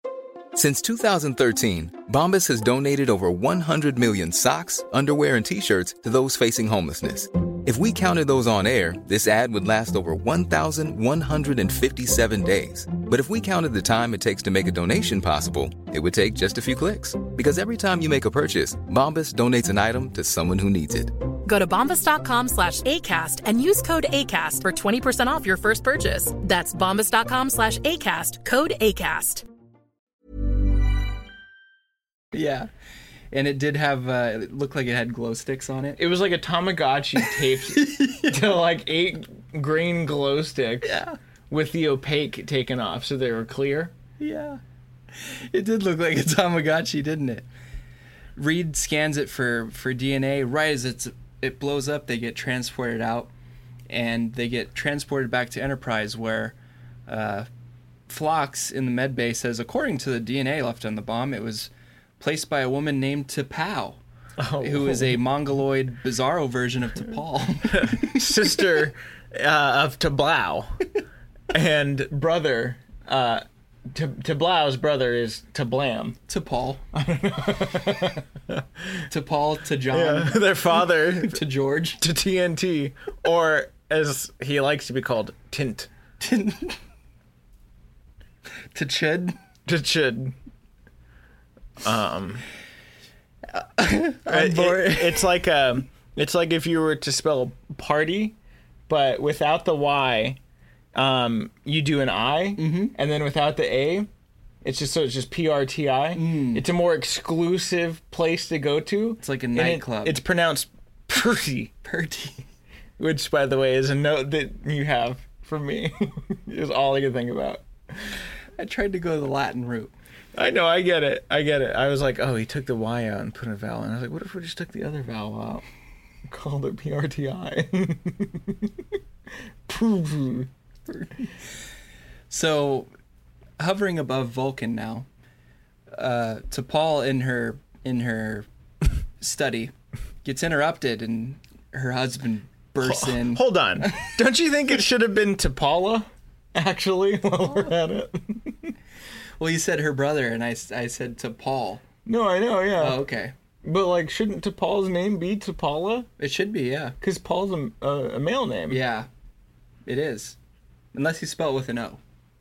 Since 2013, Bombas has donated over 100 million socks, underwear, and t shirts to those facing homelessness. If we counted those on air, this ad would last over 1,157 days. But if we counted the time it takes to make a donation possible, it would take just a few clicks. Because every time you make a purchase, Bombas donates an item to someone who needs it. Go to bombas.com slash ACAST and use code ACAST for 20% off your first purchase. That's bombas.com slash ACAST, code ACAST. Yeah. And it did have, uh, it looked like it had glow sticks on it. It was like a Tamagotchi taped to like eight green glow sticks with the opaque taken off so they were clear. Yeah. It did look like a Tamagotchi, didn't it? Reed scans it for, for DNA. Right as it's, it blows up, they get transported out and they get transported back to Enterprise, where uh, Phlox in the med bay says, according to the DNA left on the bomb, it was placed by a woman named T'Pau, who is a mongoloid bizarro version of T'Pol. Sister uh, of Tablau and brother. Uh, T- Tablau's brother is Tablam. T'Pol. T'Pol, to John, Their father to George. to TNT, or as he likes to be called, Tint. to to Chid. To Chid. Um, it- board. it's like um, it's like if you were to spell party, but without the Y, um, you do an I, Mm-hmm. and then without the A, it's just so it's just P R T I. It's a more exclusive place to go to. It's Mm. like a nightclub. it's pronounced pretty. Purdy. which by the way is a note that you have from me is all i can think about I tried to go the Latin route. i know i get it i get it i was like oh he took the y out and put a vowel and i was like what if we just took the other vowel out and called it prti Prrrr. So, hovering above Vulcan now, uh, to Paul in her in her study, gets interrupted, and her husband bursts in. hold on don't you think it should have been Tapala? actually while we're at it Well, you said her brother, and I, s- I said to Paul. no i know yeah Oh, okay. but like shouldn't T'Pol's name be T'Pala? It should be yeah. because paul's a, a, a male name Yeah, it is, unless you spell it with an O.